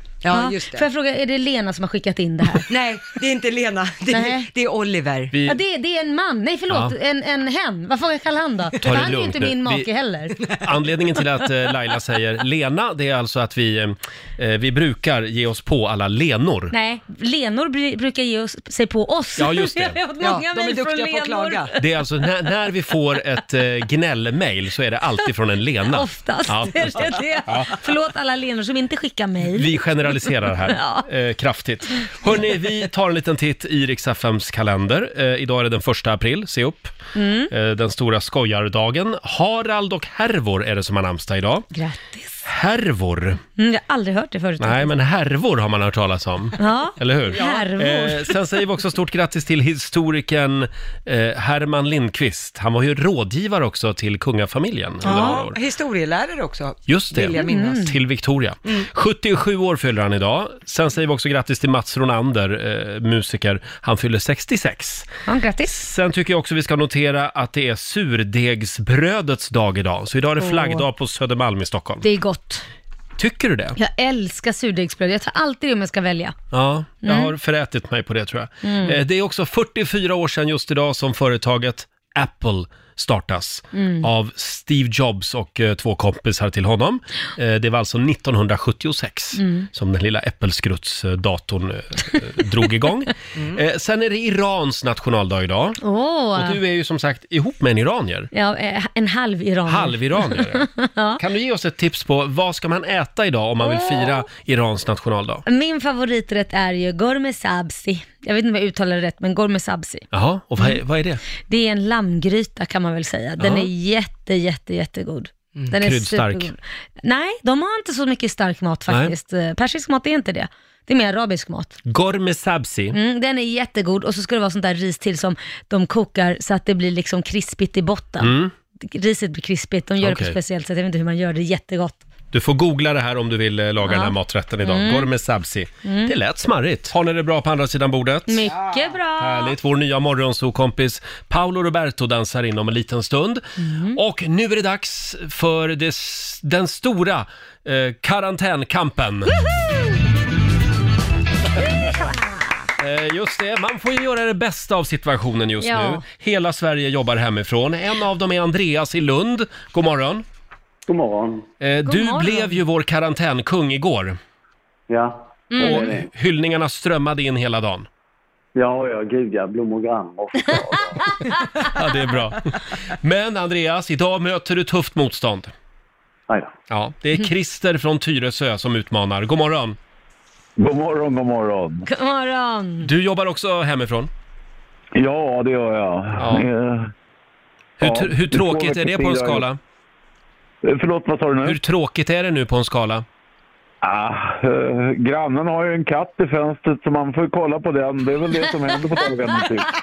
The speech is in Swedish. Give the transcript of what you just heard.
Ja, just Får det. jag fråga, är det Lena som har skickat in det här? Nej, det är inte Lena. Det Nej. är, det är Oliver. Vi Ja, det, det är en man, nej förlåt, Ja. en, en hen. Vad får jag kalla han då? För det han är ju lugnt inte nu. min make Vi- heller. Anledningen till att eh, Laila säger Lena, det är alltså att vi, eh, eh, vi brukar ge oss på alla Lenor. Nej, Lenor bry- brukar ge oss, sig på oss. Ja, just det. Jag har fått Ja, många de är mejl från duktiga på att Lenor. klaga. Det är alltså när, när vi får ett eh, gnällmail så är det alltid från en Lena. Oftast Ja. är det det. Förlåt alla Lenor som inte skickar mejl. Vi generaliserar här eh, kraftigt. Hörni, vi tar en liten titt i riks FMs kalender. Eh, idag är det den första april, se upp. Mm. Eh, den stora skojardagen. Harald och Hervor är det som har namnsdag idag. Grattis. Hervor? Mm, jag har aldrig hört det förut. Nej, men härvor har man hört talas om. Ja. Eller hur? Härvor. Eh, sen säger vi också stort grattis till historikern eh, Herman Lindqvist. Han var ju rådgivare också till kungafamiljen under många Ja, år. historielärare också. Just det, Mm. Vill jag minnas. till Victoria. 77 år fyller han idag. Sen säger vi också grattis till Mats Ronander, eh, musiker. Han fyller 66. Ja, grattis. Sen tycker jag också vi ska notera att det är surdegsbrödets dag idag. Så idag är det flaggdag på Södermalm i Stockholm. Det är gott. Tycker du det? Jag älskar surdegsbröd. Jag tar alltid det om jag ska välja. Ja, jag har Mm. förätit mig på det tror jag. Eh, Det är också 44 år sedan just idag som företaget Apple startas Mm. av Steve Jobs och eh, två kompisar till honom. Eh, Det var alltså 1976 Mm. som den lilla Äppelskruts-datorn eh, drog igång. Eh, Sen är det Irans nationaldag idag. Åh! Och du är ju som sagt ihop med en iranier. Ja, eh, en halv iran. Halviranier. Ja. Kan du ge oss ett tips på vad ska man äta idag om man vill fira Irans nationaldag? Min favoriträtt är ju gourmet sabzi. Jag vet inte om jag uttalar det rätt, men gourmet sabzi. Jaha, och vad är, vad är det? Det är en lammgryta kan man väl säga. Den Ja. Mm, är jätte, jätte, jättegod. Den är Kryddstark. supergod. Nej, de har inte så mycket stark mat Nej. faktiskt. Eh, Persisk mat är inte det. Det är mer arabisk mat. Gorme sabzi. Mm, den är jättegod och så ska det vara sånt där ris till som de kokar så att det blir liksom krispigt i botten. Riset blir krispigt, de gör det på Mm. Okej. ett speciellt sätt. Jag vet inte hur man gör det, jättegott. Du får googla det här om du vill eh, laga den här maträtten idag. Gourmet sabzi. Det lät smarrigt. Har ni det bra på andra sidan bordet? Mycket bra! Härligt. Vår nya morgonsokompis Paolo Roberto dansar in om en liten stund. Och nu är det dags för det, s- den stora eh, karantänkampen. Eh, Just det, man får ju göra det bästa av situationen just Ja. nu. Hela Sverige jobbar hemifrån. En av dem är Andreas i Lund. God morgon. God morgon. Eh, du morgon. blev ju vår karantänkung igår. Ja. Och hyllningarna strömmade in hela dagen. Ja, ja, gud ja. Blommor, gram och choklad. Ja, det är bra. Men Andreas, idag möter du tufft motstånd. Aj då. Ja, det är Christer från Tyresö som utmanar. God morgon! God morgon, god morgon. God morgon! Du jobbar också hemifrån. Ja, det gör jag. Ja. Eh, Hur, Ja, tr- hur det är två tråkigt är det veckors på en tid jag har skala? Förlåt, vad sa du nu? Hur tråkigt är det nu på en skala? Ah, eh, grannen har ju en katt i fönstret så man får ju kolla på den. Det är väl det som händer på dagarna. Typ.